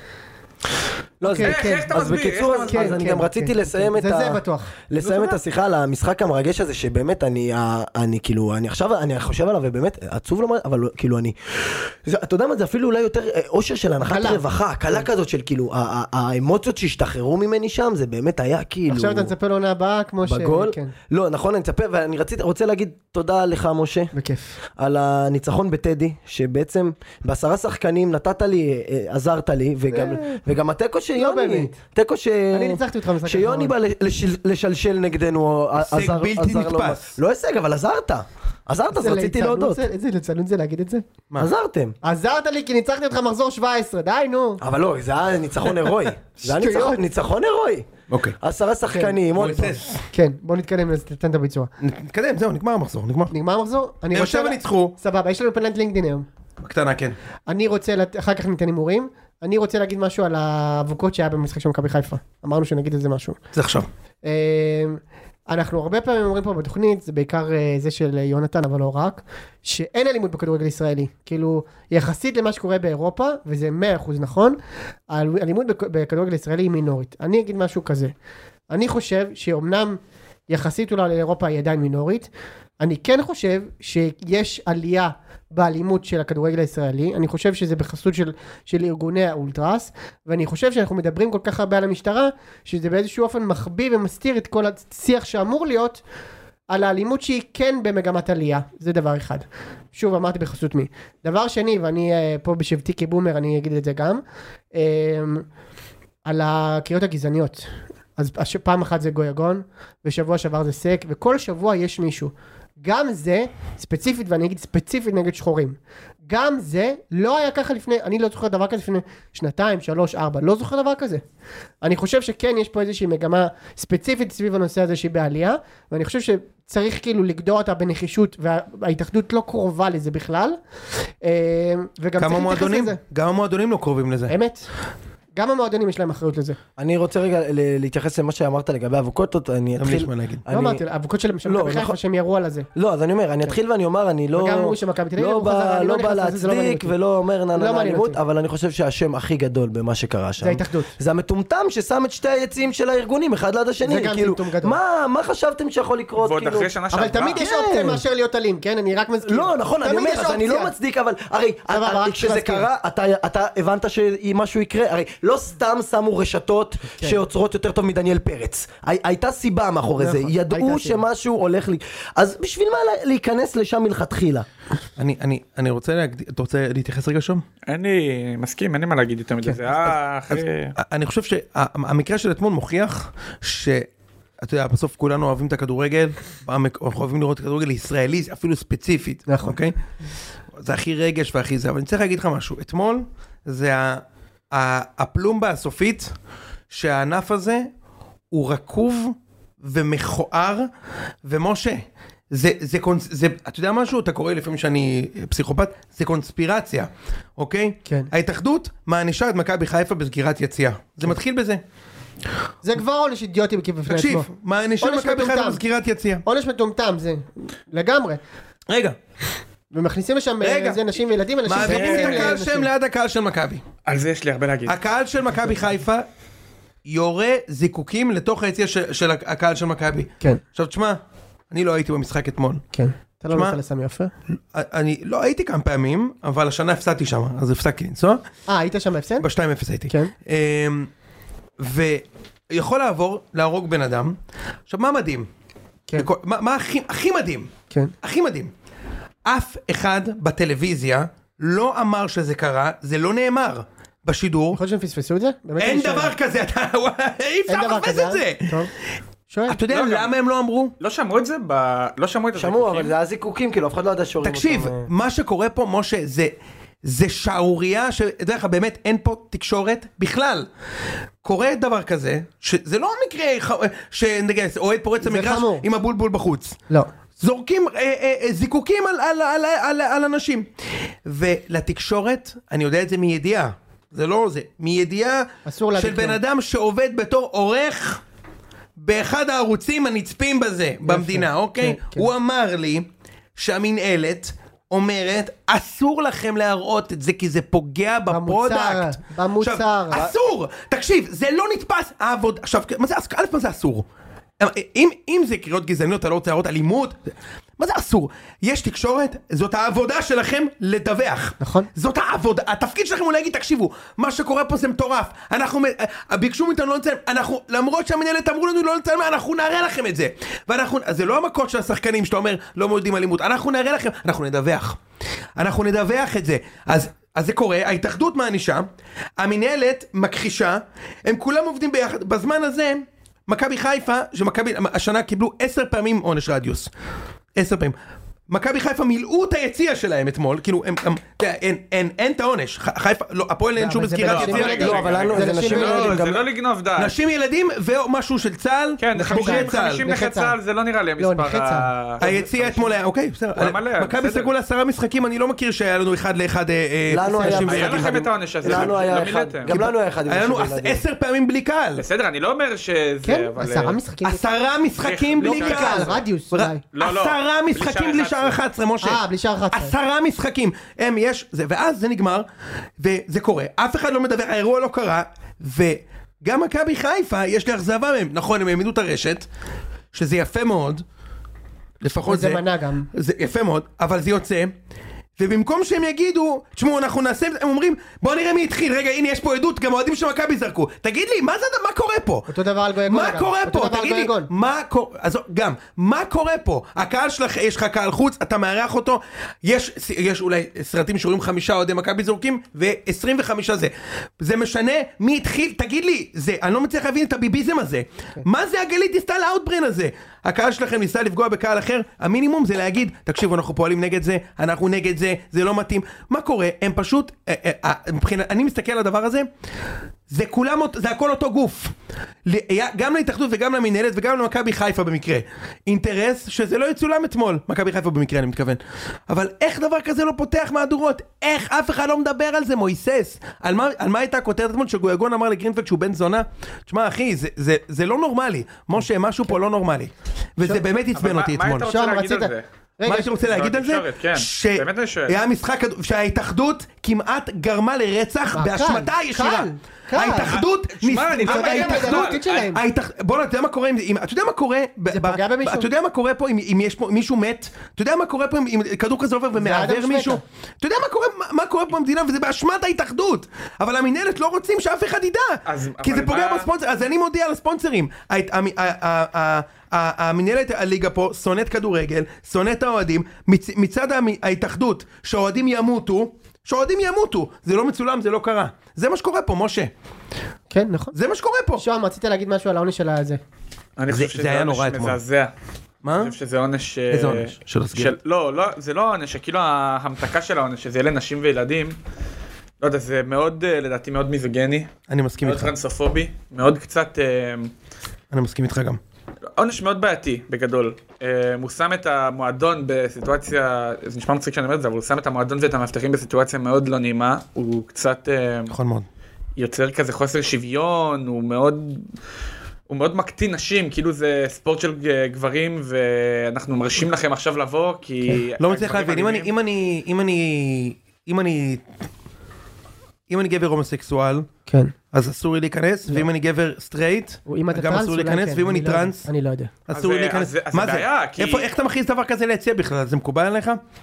לא, אז- אוקיי, איך, כן. איך אתה אז מסביר? בקיצור, איך אתה אז מסביר? אז אני כן, גם כן, רציתי כן, לסיים כן. את זה- ה... זה בטוח. לסיים את השיחה על המשחק המרגש הזה, שבאמת אני, ה- אני כאילו, אני עכשיו, אני חושב עליו, ובאמת, עצוב לומר, אבל כאילו אני... זה, אתה יודע מה, זה אפילו אולי יותר אה, אושר של הנחת הקלה. רווחה, הקלה כן. כזאת של כאילו, ה- ה- האמוציות שהשתחררו ממני שם, זה באמת היה כאילו... עכשיו אתה מצפה לעונה הבאה, כמו ש... בגול? כן, לא, נכון, אני מצפה, ואני רציתי, רוצה להגיד תודה לך, משה. בכיף. על הניצחון בטדי, שבעצם בעשרה שחקנים נתת לי, אה, עזרת לי, וגם, וגם התיקו אה. שיוני, לא באמת. תיקו ש... אני ניצחתי אותך במשחק שיוני בא האחרון. לשל- לשלשל נגדנו, אה, הישג עזר, בלתי עזר לו. נתפס. לא הישג, אבל עזרת. עזרת, אז איזה רציתי ליצנות להודות. זה- איזה ליצנות זה להגיד את זה? עזרתם. עזרת לי כי ניצחתי אותך מחזור 17, די נו. אבל לא, זה היה ניצחון הירואי. זה היה שטויות. ניצחון- ניצחון הירואי. אוקיי. עשרה שחקנים, עוד פעם. מויסס. כן, בוא נתקדם לזה, תתן את הביצוע. נתקדם, זהו, נגמר המחזור, נגמר. נגמר המחזור? אני באר רוצה... שבע ניצחו. סבבה, יש לנו פנלט לינקדאין היום. בקטנה, כן. אני רוצה, לת- אחר כך ניתן הימורים. אני רוצה להגיד משהו על האבוקות שהיה במשחק של מכבי חיפה. אמרנו שנגיד על זה משהו. זה עכשיו. אמ, אנחנו הרבה פעמים אומרים פה בתוכנית, זה בעיקר אה, זה של אה, יונתן, אבל לא רק, שאין אלימות בכדורגל ישראלי. כאילו, יחסית למה שקורה באירופה, וזה 100% נכון, האלימות בכ- בכדורגל ישראלי היא מינורית. אני אגיד משהו כזה. אני חושב שאומנם יחסית אולי לאירופה היא עדיין מינורית, אני כן חושב שיש עלייה באלימות של הכדורגל הישראלי, אני חושב שזה בחסות של, של ארגוני האולטרס, ואני חושב שאנחנו מדברים כל כך הרבה על המשטרה, שזה באיזשהו אופן מחביא ומסתיר את כל השיח שאמור להיות על האלימות שהיא כן במגמת עלייה, זה דבר אחד. שוב אמרתי בחסות מי. דבר שני, ואני אה, פה בשבתי כבומר אני אגיד את זה גם, אה, על הקריאות הגזעניות. אז הש- פעם אחת זה גויגון, ושבוע שעבר זה סק, וכל שבוע יש מישהו. גם זה, ספציפית, ואני אגיד ספציפית נגד שחורים, גם זה לא היה ככה לפני, אני לא זוכר דבר כזה לפני שנתיים, שלוש, ארבע, לא זוכר דבר כזה. אני חושב שכן יש פה איזושהי מגמה ספציפית סביב הנושא הזה שהיא בעלייה, ואני חושב שצריך כאילו לגדור אותה בנחישות, וההתאחדות לא קרובה לזה בכלל, אה, וגם צריך כמה להתייחס מועדונים? לזה. גם המועדונים לא קרובים לזה. אמת. גם המועדונים יש להם אחריות לזה. לא אני רוצה רגע ל- להתייחס למה שאמרת לגבי האבוקוטות, אני גם לי יש אתחיל... מה להגיד. לא אני- אמרתי, האבוקות של של לא, מכבי חיפה נכון. שהם ירו על הזה. לא, אז אני אומר, אני אתחיל ואני אומר, אני לא... כן. וגם אמרו שמכבי תל אביב לא אמרו חזרה, בא- אני לא לא בא נכנס לזה, זה לא מעניין להצדיק אותי. ולא אומר לא נה נה נה מעניין אלימות, אותי. אבל אני חושב שהשם הכי גדול במה שקרה שם. ההתאחדות. זה המטומטם ששם את שתי היציעים של הארגונים, אחד ליד השני. גם כאילו, טמטום גדול. מה- מה חשבתם שיכול לקרות? ועוד כאילו? אחרי שנה שעברה. אבל תמיד יש כן. אופציה מאשר להיות אלים, כן? אני רק מזכיר. לא, נכון, אני תמיד אומר, יש אז אני אופציה. לא מצדיק, אבל הרי, סבבה, הרי רק כשזה להזכיר. קרה, אתה- אתה הבנת שמשהו יקרה, הרי לא סתם שמו רשתות כן. שעוצרות יותר טוב מדניאל פרץ. הי- הייתה סיבה מאחורי זה, נכון, הייתה סיבה. ידעו שמשהו הולך ל... אז בשביל מה לה- להיכנס לשם מלכתחילה? אני- אני- אני רוצה להגדיל, אתה רוצה להתייחס רגע שום? אין לי, מסכים, אין לי מה להגיד יותר מזה, זה היה כן. אחרי... אני חושב שהמקרה של אתמול מוכיח ש... אתה יודע, בסוף כולנו אוהבים את הכדורגל, פעם אנחנו אוהבים לראות כדורגל ישראלי, אפילו ספציפית, נכון. אוקיי? זה הכי רגש והכי זה, אבל אני צריך להגיד לך משהו, אתמול זה ה- ה- הפלומבה הסופית שהענף הזה הוא רקוב ומכוער, ומשה, זה, זה, קונס, זה, אתה יודע משהו? אתה קורא לפעמים שאני פסיכופת, זה קונספירציה, אוקיי? כן. ההתאחדות מענישה את מכבי חיפה בסגירת יציאה. זה מתחיל בזה. זה כבר עונש אידיוטי בפני עצמו. תקשיב, מענישה עונש מכבי חיפה מטומטם. בסגירת יציאה. עונש מטומטם זה, לגמרי. רגע, ומכניסים לשם אה, רגע. זה נשים וילדים, אנשים מעבירים את שחורים הקהל לנשים. שלהם ליד הקהל של מכבי. על זה יש לי הרבה להגיד. הקהל של מכבי חיפה יורה זיקוקים לתוך היציאה של, של הקהל של מכבי. כן. עכשיו תשמע, אני לא הייתי במשחק אתמול. כן. אתה לא שמע- נוסע לסמי עופר? אני לא הייתי כמה פעמים, אבל השנה הפסדתי שם, אז הפסקתי לנסוע. אה, היית שם בהפסד? ב-2-0 הייתי. כן. אמ, ויכול לעבור, להרוג בן אדם. עכשיו, מה מדהים? כן. בכל- מה, מה הכי, הכי מדהים? כן. הכי מדהים. אף אחד בטלוויזיה לא אמר שזה קרה, זה לא נאמר בשידור. יכול להיות שהם פספסו את זה? באמת אין אני שואל. דבר כזה, אתה, וואי, אי אה, אין אפשר דבר לחפש כזה, את זה. אה? טוב. שואל. אתה יודע לא, גם- למה הם לא אמרו? לא שמעו את זה ב... לא שמעו את זה. שמעו, אבל זה היה זיקוקים, כאילו, אף אחד לא ידע שהורים אותם. תקשיב, מה שקורה פה, משה, זה... זה שערורייה ש... דרך אגב, באמת, אין פה תקשורת בכלל. קורה דבר כזה, שזה לא מקרה ח... שנגייס, אוהד פורץ למגרש חמור. עם הבולבול בחוץ. לא. זורקים אה, אה, אה, זיקוקים על, על, על, על, על אנשים. ולתקשורת, אני יודע את זה מידיעה, זה לא זה, מידיעה אסור להגיד של בן כלום. אדם שעובד בתור עורך באחד הערוצים הנצפים בזה במדינה, אוקיי? כן, כן. הוא אמר לי שהמינהלת אומרת, אסור לכם להראות את זה כי זה פוגע בפרודקט. במוצר. עכשיו, אסור! תקשיב, זה לא נתפס העבוד... עכשיו, מה זה, א', מה זה אסור? אה, אם, אם זה קריאות גזעניות, אתה לא רוצה להראות אלימות, מה זה אסור? יש תקשורת, זאת העבודה שלכם לדווח. נכון. זאת העבודה, התפקיד שלכם הוא להגיד, תקשיבו, מה שקורה פה זה מטורף. אנחנו, מ- אה, ביקשו מאיתנו לא לצלם, אנחנו, למרות שהמנהלת אמרו לנו לא לצלם, אנחנו נראה לכם את זה. ואנחנו, אז זה לא המכות של השחקנים שאתה אומר, לא מודדים אלימות, אנחנו נראה לכם, אנחנו נדווח. אנחנו נדווח את זה. אז, אז זה קורה, ההתאחדות מענישה, המנהלת מכחישה, הם כולם עובדים ביחד, בזמן הזה, מכבי חיפה, שמכבי, השנה קיבלו עשר פעמים עונש רדיוס. עשר פעמים. מכבי חיפה מילאו את היציע שלהם אתמול, כאילו, הם, הם, אתה יודע, אין, אין, אין את העונש, ח- חיפה, לא, הפועל אין לא, שום אבל זה סגירת בנשים רגע, יציע. רגע, לא, אבל לנו, זה זה נשים נשים לא, וילדים, זה גם לא לגנוב דעת. נשים ילדים ומשהו של צה"ל, כן, בוגרי 50 צה"ל. 50 נכי נכי צה"ל זה לא נראה לי לא, המספר נכי ה... היציע אתמול היה, אוקיי, בסדר. היה מלא, מכבי בסדר. סגרו לעשרה משחקים, אני לא מכיר שהיה לנו אחד לאחד אה, אה, לנו היה נשים אחד. היה וילדים. לכם את העונש הזה. לנו לא היה אחד, מילאתם. גם לנו היה אחד עם היה לנו נשים וילדים. עשר פעמים בלי קהל. בסדר, אני לא אומר שזה, כן, אבל... עשרה אה, משחקים. עשרה משחקים לא בלי בלי קהל. קהל, רדיוס, ר- אולי. לא, לא. עשרה בלי משחקים שער בלי 11. שער 11, משה. אה, בלי שער 11. עשרה משחקים. הם, יש, זה, ואז זה נגמר, וזה קורה. אף אחד לא מדבר, האירוע לא קרה, וגם מכבי חיפה, יש לי אכזבה מהם. נכון, הם העמידו את הרשת, שזה יפה מאוד. לפחות זה זה. מנע גם. זה יפה מאוד, אבל זה יוצא. ובמקום שהם יגידו, תשמעו אנחנו נעשה, את זה", הם אומרים בוא נראה מי התחיל, רגע הנה יש פה עדות, גם אוהדים של מכבי זרקו, תגיד לי מה זה, הד- מה קורה פה? אותו דבר על גויגון. מה אגב. קורה אותו פה? דבר על תגיד לי, גויגון. מה קורה, אז גם, מה קורה פה? הקהל שלך, יש לך קהל חוץ, אתה מארח אותו, יש, יש אולי סרטים שרואים חמישה אוהדי מכבי זורקים, ו-25 זה. זה משנה מי התחיל, תגיד לי, זה, אני לא מצליח להבין את הביביזם הזה. כן. מה זה הגלית דיסטל האוטברן הזה? הקהל שלכם ניסה לפגוע בקהל אחר, המינימום זה להגיד, תקשיבו, אנחנו פועלים נגד זה, אנחנו נגד זה, זה לא מתאים. מה קורה? הם פשוט, אה, אה, אה, מבחינת, אני מסתכל על הדבר הזה, זה כולם, אות- זה הכל אותו גוף. ל- היה- גם להתאחדות וגם למינהלת וגם למכבי חיפה במקרה. אינטרס שזה לא יצולם אתמול, מכבי חיפה במקרה אני מתכוון. אבל איך דבר כזה לא פותח מהדורות? איך אף אחד לא מדבר על זה, מויסס? על מה, על מה הייתה הכותרת אתמול שגויגון אמר לגרינפלד שהוא בן זונה? תשמע אחי, זה, זה, זה לא נורמלי. משה, משהו פה לא נורמלי. וזה באמת אבל עצבן מה- אותי מה היית אתמול. רוצה שם, להגיד על רצית- זה? רגע, מה הייתי רוצה להגיד על זה? התקשורת, כן. ש- באמת אני שואל. היה משחק, כדור- שההתאחדות כמעט גרמה לרצח אה, באשמתה קל, הישירה. קל, קל. לא ההתאחדות, שמע, ניס- אני אבל גם מגן ההתאחדות, בגדול. שלהם. ההתאח... בוא'נה, אתה יודע מה קורה עם זה? אם- אתה יודע מה קורה? ב- זה ב- פוגע ב- במישהו. אתה יודע מה קורה פה אם, אם יש פה מישהו מת? אתה יודע מה קורה פה אם, אם כדור כזה עובר ומעוור אדם מישהו? שמטה. אתה יודע מה קורה, מה, מה קורה פה במדינה וזה באשמת ההתאחדות. אבל המינהלת לא רוצים שאף אחד ידע. אז- כי אבל זה פוגע מה- בספונסר, אז אני מודיע לספונסרים. ההת- המ- ה- ה- ה- ה- המינהלת הליגה פה שונאת כדורגל, שונאת האוהדים. מצ- מצד המ- ההתאחדות, שהאוהדים ימותו. שהאוהדים ימותו, זה לא מצולם, זה לא קרה. זה מה שקורה פה, משה. כן, נכון. זה מה שקורה פה. שוהם, רצית להגיד משהו על העונש של הזה. אני זה- חושב זה היה שזה נורא עונש אתמול. מזעזע. מה? אני חושב שזה עונש... אה, איזה עונש? של הסגירה? של- לא, לא, זה לא העונש, כאילו ההמתקה של העונש, שזה יהיה לנשים וילדים. לא יודע, זה מאוד, אה, לדעתי, מאוד מיזוגני, אני מסכים מאוד איתך, טרנסופובי, מאוד קצת... אה, אני מסכים איתך גם. עונש מאוד בעייתי, בגדול. אה, אה, הוא שם את המועדון בסיטואציה, זה נשמע מצחיק שאני אומר את זה, אבל הוא שם את המועדון ואת המאבטחים בסיטואציה מאוד לא נעימה, הוא קצת אה, נכון מאוד. יוצר כזה חוסר שוויון, הוא מאוד... הוא מאוד מקטין נשים, כאילו זה ספורט של אה, גברים ואנחנו מרשים לכם עכשיו לבוא כי... לא מצליח הגברים להבין, אם אני, אלימים. אם אני, אם אני, אם אני, אם אני גבר הומוסקסואל, כן. אז אסור לי להיכנס, ואם אני גבר סטרייט, לא. אם אתה גם טרנס, אסור אולי להיכנס, כן, ואם אני לא יודע. טרנס, אני לא יודע. אסור אז- לי להיכנס. אז- אז מה זה זה? בעיה, כי- איפה- איך אתה מכניס דבר כזה ליציע בכלל? זה מקובל עליך?